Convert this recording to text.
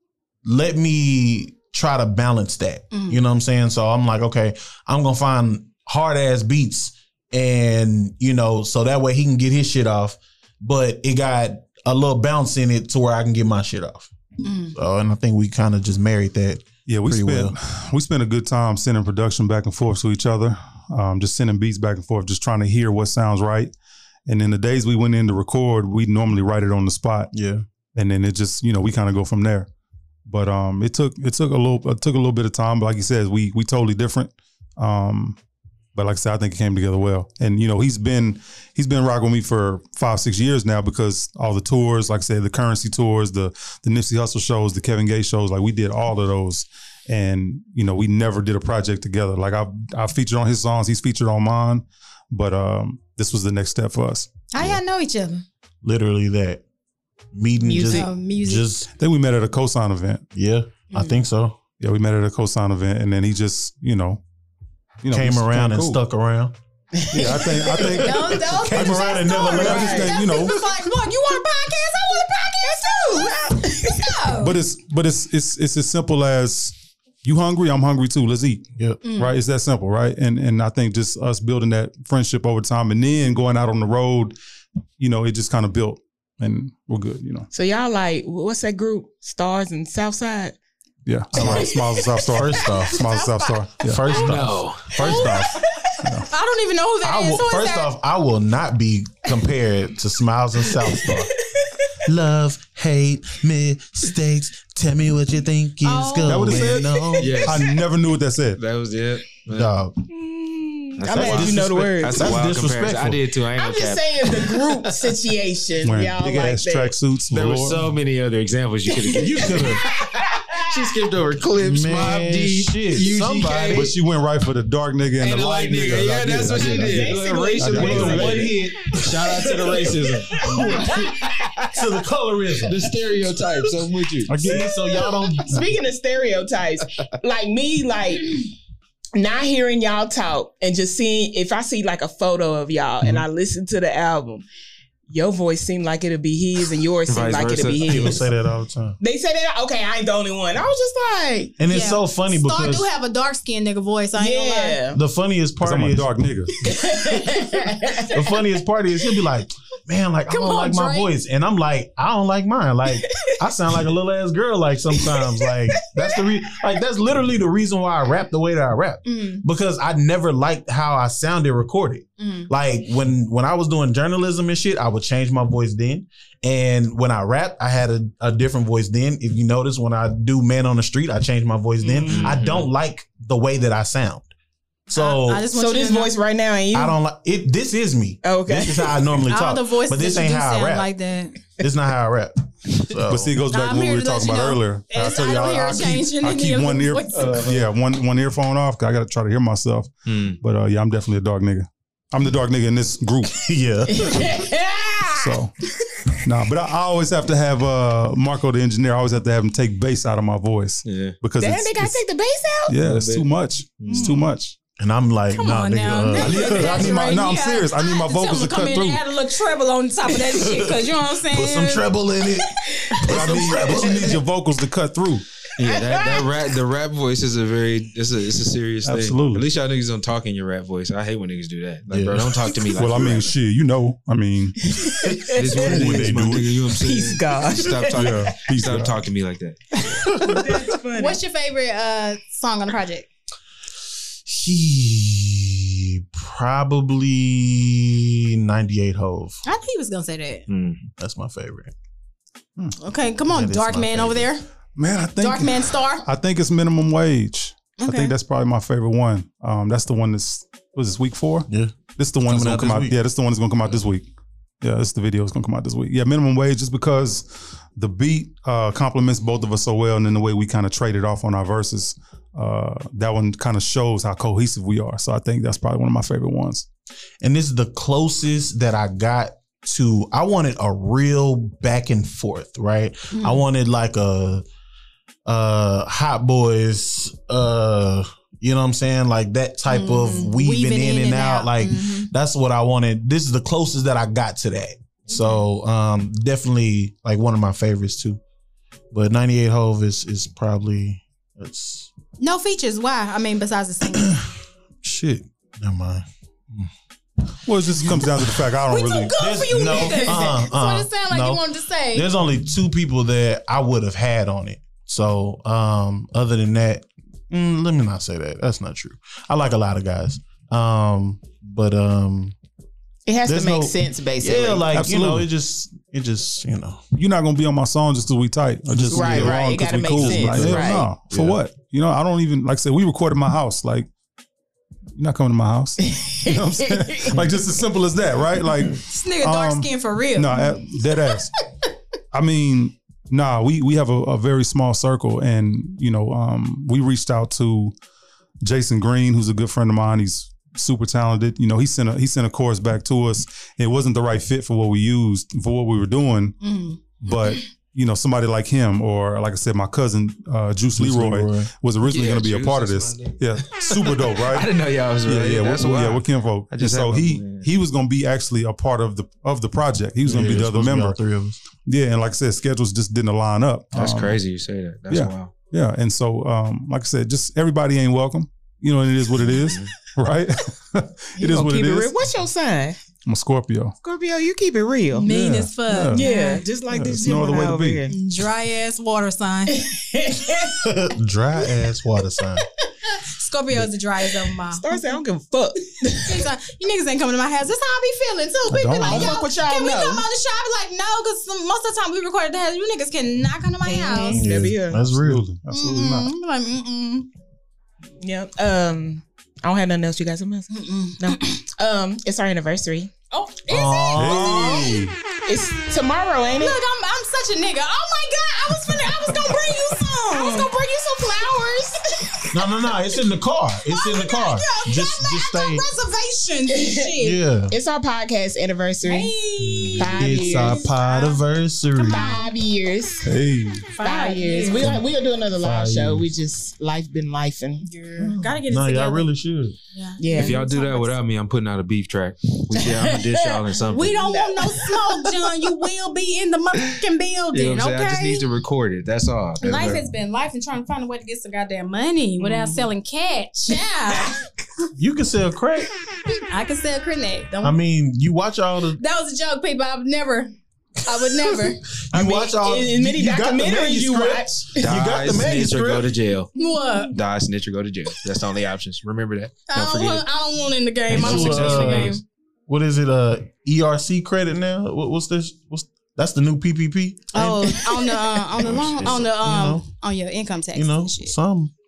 let me try to balance that. Mhm. You know what I'm saying? So I'm like, okay, I'm gonna find hard ass beats and you know, so that way he can get his shit off. But it got a little bounce in it to where I can get my shit off. Mm. So, Uh, and I think we kind of just married that. Yeah, we Pretty spent we spent a good time sending production back and forth to each other, um, just sending beats back and forth, just trying to hear what sounds right. And then the days we went in to record, we normally write it on the spot. Yeah, and then it just you know we kind of go from there. But um, it took it took a little it took a little bit of time. But like you said, we we totally different. Um, but like I said, I think it came together well. And you know he's been he's been rocking with me for five six years now because all the tours, like I said, the currency tours, the the Nipsey Hustle shows, the Kevin Gates shows, like we did all of those. And you know we never did a project together. Like I I featured on his songs, he's featured on mine. But um, this was the next step for us. How y'all know each other? Literally that meeting Music. Oh, just music. Mm. just Then we met at a cosign event. yeah. I think so. Yeah, we met at a cosign event, and then he just, you know, you know, we Came just around kinda and cool. stuck around. Yeah, I think, I think, Don't- don't Came finish around that and never story. left. I just think, you know, It's like, look, you want a podcast? I want a podcast too. Let's go. but it's, but it's, it's, it's as simple as you hungry, I'm hungry too. Let's eat. Yep. Mm. right? It's that simple, right? And and I think just us building that friendship over time, and then going out on the road, you know, it just kind of built, and we're good, you know. So y'all like what's that group? Stars and Southside. Yeah, Smile- smiles and South Star, First off, smiles and South Star. Yeah. first off, No. first off, I don't even know who that I is. will. Who is First that? off, I will not be compared to Smiles and South Star. Love, hate, mistakes. Tell me what you think is Oh. going That what it said? on. Yes. I never knew what that said. That was it. Man. Dog, Mm, That's I'm a glad wild you know the disrespect- words. That's, That's a wild disrespectful. comparison. I did too. I ain't I'm gonna just cap. saying the group situation. Wearing y'all big like ass that. tracksuits. There were velour. so many other examples you could have given. you could have. She skipped over clips, Man, Mob D, shit, UGK. somebody- but she went right for the dark nigga and, and the the light nigga. Yeah, I did, that's I what did, I she did. did. Look, I Racial did, I with did. one hit. Shout out to the racism, to the colorism. the stereotypes. I'm with you. I get it. So y'all don't. Speaking of stereotypes, like me, like not hearing y'all talk and just seeing if I see like a photo of y'all Mm-hmm. and I listen to the album, your voice seemed like it'll be his and yours seemed Vice like it'll be versa. People his. say that all the time, They say that okay, I ain't the only one. I was just like, and it's Yeah. so funny Star because do have a dark skinned nigga voice. I ain't gonna lie. yeah. the funniest 'Cause part I'm a is dark nigga. the funniest part is he'll be like, "Man, like Come I don't on, like my Drake." voice," and I'm like, "I don't like mine." Like I sound like a little ass girl. Like sometimes, like that's the re- like that's literally the reason why I rap the way that I rap Mm, because I never liked how I sounded recorded. mm. Like when when I was doing journalism and shit, I would change my voice then. And when I rap, I had a, a different voice then. If you notice, when I do Man on the Street, I change my voice then. Mhm. I don't like the way that I sound. So Mm-hmm. I- I I, just so want you to this know voice right now ain't you? don't like it. This is me. okay. This is how I normally all talk. the voices, but this that you ain't do how I sound rap. like that. This is not how I rap. So, But see, it goes back Nah, to I'm what we here were to let talking you about know. earlier. And It's- I don't hear a change in I any keep of one the ear, voices. uh, yeah, one one earphone off. 'cause I got to try to hear myself. Hmm, But uh, yeah, I'm definitely a dark nigga. I'm the dark nigga in this group. yeah, So, nah, but I, I always have to have uh, Marco, the engineer. I always have to have him take bass out of my voice Yeah. because Damn, it's, they gotta it's- take the bass out. yeah, A it's little too bit. much. It's Mm. too much. and I'm like, Come nah, on now. nigga. uh, I need my- no, I'm Yeah. serious. I need my had to tell vocals him to come cut in and through. Add a little treble on top of that shit, because you know what I'm saying. put some treble in it. But, I need, but you need your vocals to cut through. Yeah, that, that rap, the rap voice is a very, it's a, it's a serious thing. Absolutely. At least y'all niggas don't talk in your rap voice. I hate when niggas do that. Like, Yeah. bro, don't talk to me like well, I you mean, rap. shit, you know, I mean, It's what it When is, they my do nigga. it. You know what I'm Peace, saying? God. Stop talking. peace Stop out. talking to me like that. That's funny. What's your favorite uh, song on the project? He probably 98 Hove. I think he was gonna say that. Hmm. Mm. That's my favorite. Okay, come on, That is dark my man over favorite. there, Man, I think dark man star. I think it's minimum wage. I Okay. think that's probably my favorite one. Um, that's the one that's was this week four. Yeah. This is the one Coming that's gonna out come this out. week. Yeah, this is the one that's gonna come out this week. Yeah, this is the video that's gonna come out this week. Yeah, minimum wage just because the beat uh, complements both of us so well, and then the way we kind of traded off on our verses, uh, that one kind of shows how cohesive we are. So I think that's probably one of my favorite ones. And this is the closest that I got to I wanted a real back and forth, right? Mhm. I wanted like a uh hot boys uh you know what I'm saying? Like that type Mhm. of weaving, in, and, out. Like Mhm. that's what I wanted. This is the closest that I got to that. So um definitely like one of my favorites too. But 98 Hove is is probably it's no features. Why? I mean, besides the singing, shit. Never mind. Well, it just comes down to the fact I we don't too really. good for There's- you no, niggas. uh-uh, That's what uh-uh, it sounded like no. you wanted to say. There's only two people that I would have had on it. So um other than that, mm, let me not say that. That's not true. I like a lot of guys. Um but um It has There's to make no- sense, basically. yeah, like you know, Absolutely. it just it just, you know. You're not gonna be on my song just because we tight, or just 'cause Right, we get right. along It 'cause gotta we make cool. sense, Like, hell right. no. for Yeah. what? You know, I don't even like I said we recorded my house. Like, you're not coming to my house. You know what I'm saying? like, just as simple as that, right? Like, this nigga dark um, skin for real. No, a- dead ass. I mean, nah, we we have a, a very small circle, and you know, um, we reached out to Jason Green, who's a good friend of mine. He's super talented. You know, he sent a he sent a course back to us. It wasn't the right fit for what we used for what we were doing, Mhm. but you know, somebody like him or like I said, my cousin uh, Juice Leroy, was originally Yeah, going to be a Juice part of this. is my name. Yeah, super dope, right? I didn't know y'all was Yeah, related. yeah, That's we're, why. yeah, we're kinfolk. I And just so had he my man. he was gonna be actually a part of the of the project. He was gonna Yeah, be it's the other supposed to all member. three of us. Yeah, and like I said, schedules just didn't line up. That's Um, crazy you say that. That's yeah. wild. Yeah, and so um, like I said, just everybody ain't welcome. You know, and it is what it is, right? it is gonna what it keep is. real. What's your sign? I'm a Scorpio. Scorpio, you keep it real. Mean Yeah, as fuck. Yeah, just like Yeah, this it's no other Gemini way to over be. here. Dry ass water sign. Dry ass water sign. Scorpio is the driest of them all. Start saying, I don't give a fuck. She's like, you niggas ain't coming to my house. That's how I be feeling too. I We be don't like, know. yo, Fuck what y'all can we know. come on the show? I be like, no, because most of the time we recorded the house. You niggas cannot come to my house. Mhm. Never hear. That's real. Absolutely, absolutely mm not. I'm like, mm-mm, Yep. Um, I don't have nothing else. You got something else? mm-mm. No. Um, it's our anniversary. Oh, is Oh. it? Hey, It's tomorrow, ain't Look, it? I'm, I'm such a nigga. Oh my God, I was finna, I was gonna bring you some. I was gonna bring you some flowers. No, no, no. It's in the car. It's in the car. Yo, Just, God, just I got stay. reservations and shit. Yeah. It's our podcast anniversary. Hey. Five It's years. our podiversary. Five years. hey, Five years. We gonna- we gonna do another live Five show. years. We just life been life and Girl, Gotta get it No, together. y'all really should. Yeah. yeah. If y'all do that without me, I'm putting out a beef track. We, yeah, I'm gonna dish y'all in something. We don't No. want no smoke, John. You will be in the motherfucking You know building, what I'm saying? I just okay? need to record it. That's all. That's Life all. has been life and trying to find a way to get some goddamn money without selling cash. Yeah. You can sell crack. I can sell credit. Don't, I mean, you watch all the that was a joke, people. I would never. I would never. You mean, watch all in- in many you got the documentaries you manuscript. You Die, got the snitch, or go to manuscript. jail. what? Die, snitch, or go to jail. That's the only options. Remember that. Don't Oh, I don't, forget want, it. I don't want in the game. I Ain't don't no want in the success game. stories. What is it? Uh, ERC credit now. What, what's this? What's that's the new PPP? Oh, on the uh, on the loan, on the um, You know. on your income tax. you know, and shit. some.